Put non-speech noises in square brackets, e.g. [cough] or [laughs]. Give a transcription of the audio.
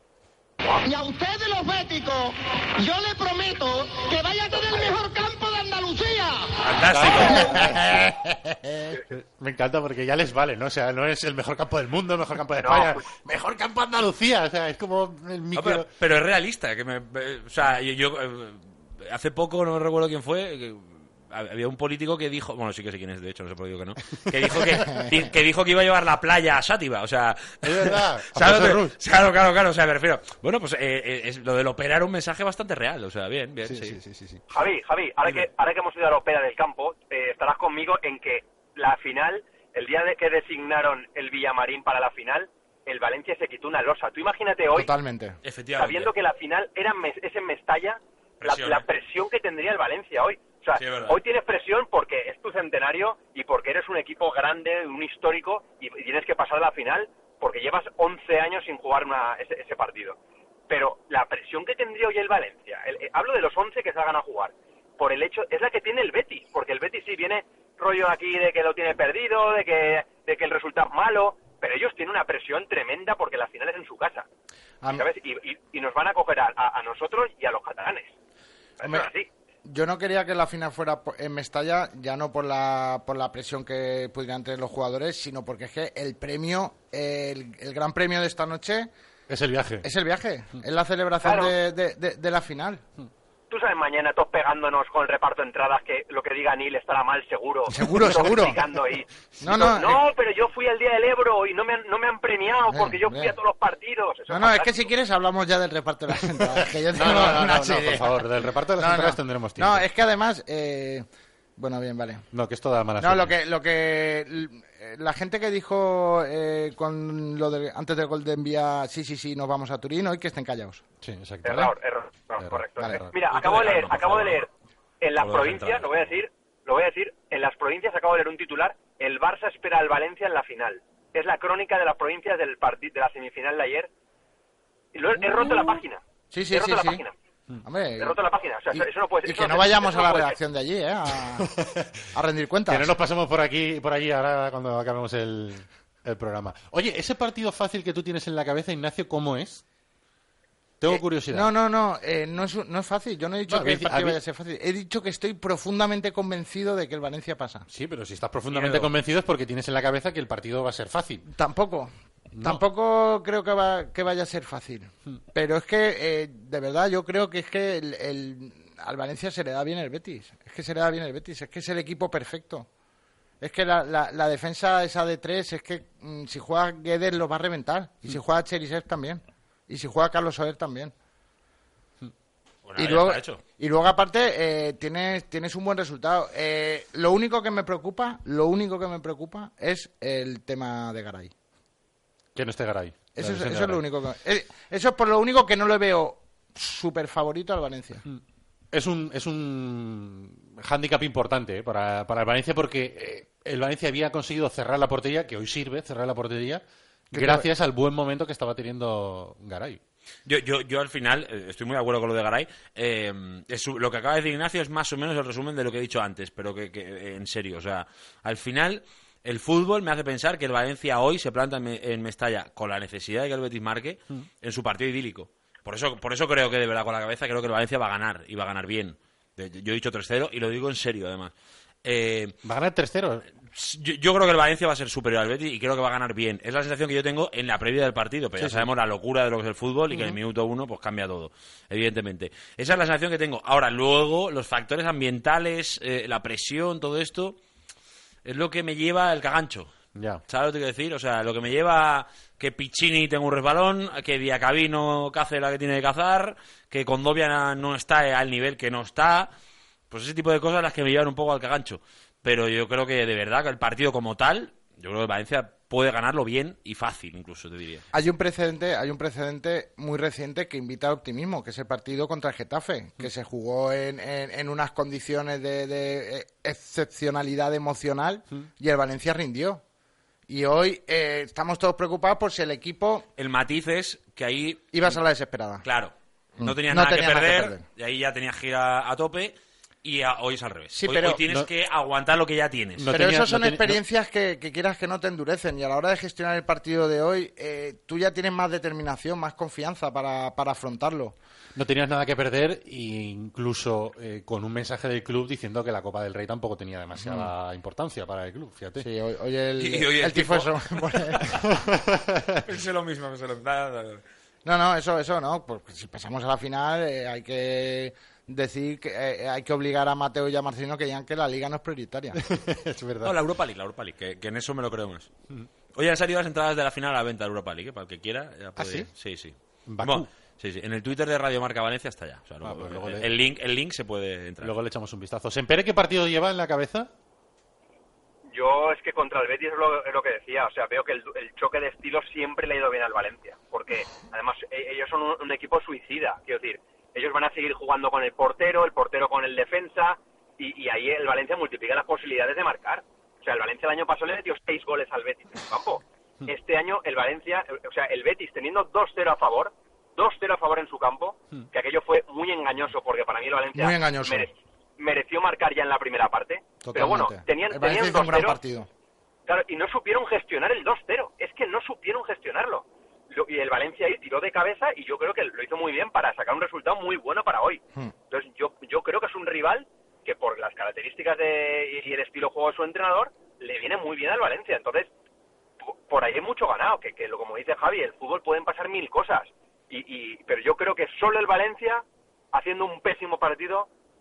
Y a ustedes los béticos, yo les prometo que vaya a tener el mejor campo de Andalucía. [laughs] Fantástico. Eh, Me encanta porque ya les vale, ¿no? O sea, no es el mejor campo del mundo, el mejor campo de No, España, pues- mejor campo de Andalucía. O sea, es como el No, micro. Ah, pero, pero es realista. Que me, eh, o sea, yo, yo, eh, hace poco, no recuerdo quién fue, que había un político que dijo, bueno, sí que sé quién es, de hecho, no sé por qué digo que no, que dijo que, di- que dijo que iba a llevar la playa a Sátiva, o sea... Es [laughs] verdad, a ¿sabes? José Rus. Claro, claro, claro, o sea, me refiero... Bueno, pues eh, eh, es- lo del operar un mensaje bastante real, o sea, bien, bien, sí. Javi, Javi, ahora que, ahora que hemos ido a la ópera del campo, eh, estarás conmigo en que la final, el día de que designaron el Villamarín para la final, el Valencia se quitó una losa. Tú imagínate hoy, Totalmente. Efectivamente. sabiendo que la final era en Mes- es en Mestalla, la, Presión, la eh. presión que tendría el Valencia hoy. O sea, Sí, es verdad. hoy tienes presión porque es tu centenario y porque eres un equipo grande, un histórico, y y tienes que pasar a la final porque llevas 11 años sin jugar una- ese, ese partido. Pero la presión que tendría hoy el Valencia, el- eh, hablo de los 11 que salgan a jugar, por el hecho, es la que tiene el Betis, porque el Betis sí viene rollo aquí de que lo tiene perdido, de que, de que el resultado es malo, pero ellos tienen una presión tremenda porque la final es en su casa. Am- ¿sabes? Y, y- y nos van a coger a, a- a nosotros y a los catalanes. Eso Hombre, es así. Yo no quería que la final fuera por- en Mestalla, ya no por la, por la presión que pudieran tener los jugadores, sino porque es que el premio, el, el gran premio de esta noche Es el viaje. es el viaje, es la celebración Claro. de, de- de- de la final. Tú sabes, mañana todos pegándonos con el reparto de entradas que lo que diga Neil estará mal, seguro. Seguro, Todos seguro. criticando ahí. [laughs] No, no, No, pero yo fui al día del Ebro y no me, han- no me han premiado Eh, porque yo fui hombre. a todos los partidos. Eso No, no, es que fantástico. si quieres hablamos ya del reparto de [laughs] las entradas. que yo No, tengo no, no, [laughs] no, una no, serie. por favor, del reparto de las No, no. entradas tendremos tiempo. No, es que además, eh, bueno, bien, vale. No, que esto da mala No, lo suerte. que, lo que eh, la gente que dijo eh, con lo del antes del Golden Vía, sí, sí, sí, nos vamos a Turín, hoy que estén callados. Sí, exacto. Error, error, error, Error, correcto. vale, Eh, error. Mira, Punto acabo de de leer, Carlos, acabo de por favor. leer en las Por lo de provincias, central. lo voy a decir, lo voy a decir, en las provincias acabo de leer un titular, el Barça espera al Valencia en la final. Es la crónica de las provincias del partido de la semifinal de ayer. Y lo he, he roto la página. Uh. Sí, sí, he sí, roto la sí. página. Hombre, He roto la página, o sea, y, eso no puede ser, y eso que no no puede ser, vamos eso a no la puede ser. redacción de allí, ¿eh? [laughs] A, a rendir Que cuentas. no nos pasemos por aquí y por allí ahora cuando acabemos el, el programa. Oye, ese partido fácil que tú tienes en la cabeza, Ignacio, ¿cómo es? Tengo curiosidad. Eh, No, no, no, eh, no, es, un- no es fácil. Yo no he dicho No, que el habéis- partido habéis- vaya a ser fácil. He dicho que estoy profundamente convencido de que el Valencia pasa. Sí, pero si estás profundamente Miedo. convencido es porque tienes en la cabeza que el partido va a ser fácil. Tampoco. Tampoco creo que, va- que vaya a ser fácil. Hmm. Pero es que, eh, de verdad, yo creo que es que el, el- al Valencia se le da bien el Betis. Es que se le da bien el Betis. Es que es el equipo perfecto. Es que la, la- la defensa esa de tres es que mm, si juega Guedes los va a reventar. Y Hmm. si juega Cherisev también. Y si juega Carlos Soler también. Bueno, Y ya luego, está hecho. y luego aparte, eh, tienes, tienes un buen resultado. Eh, lo único que me preocupa, lo único que me preocupa es el tema de Garay. Que no esté Garay. La Eso es, lesión de eso es lo Garay. único que, eh, eso es por lo único que no le veo súper favorito al Valencia. es un, es un hándicap importante eh, para, para el Valencia porque eh, el Valencia había conseguido cerrar la portería, que hoy sirve cerrar la portería, gracias al buen momento que estaba teniendo Garay. Yo, yo, yo al final eh, estoy muy de acuerdo con lo de Garay. Eh, es su- lo que acaba de decir Ignacio es más o menos el resumen de lo que he dicho antes, pero que, que, eh, en serio, o sea, al final el fútbol me hace pensar que el Valencia hoy se planta en, Me- en Mestalla con la necesidad de que el Betis marque en su partido idílico. Por eso, por eso creo que de verdad con la cabeza creo que el Valencia va a ganar y va a ganar bien. De- Yo he dicho 3-0 y lo digo en serio además. Eh, Va a ganar 3-0. yo, yo creo que el Valencia va a ser superior al Betis y creo que va a ganar bien. Es la sensación que yo tengo en la previa del partido, pero ya sabemos la locura de lo que es el fútbol y que en el minuto uno pues cambia todo, evidentemente. Esa es la sensación que tengo. Ahora, luego, los factores ambientales, eh, la presión, todo esto, es lo que me lleva el cagancho. Ya. ¿Sabes lo que quiero decir? O sea, lo que me lleva a que Piccini tenga un resbalón, a que Diacabino cace la que tiene que cazar, que Condovia no está al nivel que no está. Pues ese tipo de cosas las que me llevan un poco al cagancho. Pero yo creo que de verdad que el partido como tal, yo creo que Valencia puede ganarlo bien y fácil, incluso te diría. Hay un precedente, hay un precedente muy reciente que invita al optimismo, que es el partido contra el Getafe, que se jugó en, en- en unas condiciones de, de, eh, excepcionalidad emocional y el Valencia rindió. Y hoy eh, estamos todos preocupados por si el equipo El matiz es que ahí, iba a ser la desesperada. claro, no tenías, Mm. No nada, tenías nada que que perder, perder. y ahí ya tenías gira a tope y a- hoy es al revés. Sí, hoy, pero hoy tienes no- que aguantar lo que ya tienes. [laughs] No Pero tenía- esas no son tenía- experiencias que, que quieras que no te endurecen y a la hora de gestionar el partido de hoy eh, tú ya tienes más determinación, más confianza para, para afrontarlo. No tenías nada que perder, e incluso eh, con un mensaje del club diciendo que la Copa del Rey tampoco tenía demasiada importancia para el club, fíjate. Sí, hoy, hoy el, Y hoy el el pues, tifoso. [laughs] pensé lo mismo, pensé lo mismo. no, no, eso, eso no. Porque si pasamos a la final eh, hay que decir que eh, hay que obligar a Mateo y a Marcino que digan que la liga no es prioritaria. [laughs] es verdad. No, la Europa League, la Europa League, que, que en eso me lo creo más. Hoy han salido las entradas de la final a la venta de Europa League, eh, para el que quiera. ya puede sí? ir. Sí, sí. ¿En Bakú? Bueno, sí, sí. En el Twitter de Radio Marca Valencia está ya. O sea, luego- pues luego el, le- el link, el link se puede entrar. Luego le echamos un vistazo. ¿Sempere qué partido lleva en la cabeza? Yo es que contra el Betis es lo, es lo que decía, o sea, veo que el, el choque de estilos siempre le ha ido bien al Valencia, porque además e- ellos son un, un equipo suicida, quiero decir, ellos van a seguir jugando con el portero, el portero con el defensa, y, y ahí el Valencia multiplica las posibilidades de marcar. O sea, el Valencia el año pasado le metió seis goles al Betis en su campo. Este año el Valencia, o sea, el Betis teniendo 2-0 a favor, 2-0 a favor en su campo, que aquello fue muy engañoso, porque para mí el Valencia Hmm. Muy engañoso. mere- mereció marcar ya en la primera parte. Pero bueno, Totalmente. tenían, el tenían Valencia hizo un gran 2-0. partido. Claro, y no supieron gestionar el 2-0. Es que no supieron gestionarlo. Lo- y el Valencia ahí tiró de cabeza y yo creo que lo hizo muy bien para sacar un resultado muy bueno para hoy. Hmm. Entonces, yo, yo creo que es un rival que por las características de, y el estilo de juego de su entrenador, le viene muy bien al Valencia. Entonces, po- por ahí hay mucho ganado, que, que lo- como dice Javi, el fútbol pueden pasar mil cosas. Y, y- pero yo creo que solo el Valencia, haciendo un pésimo partido,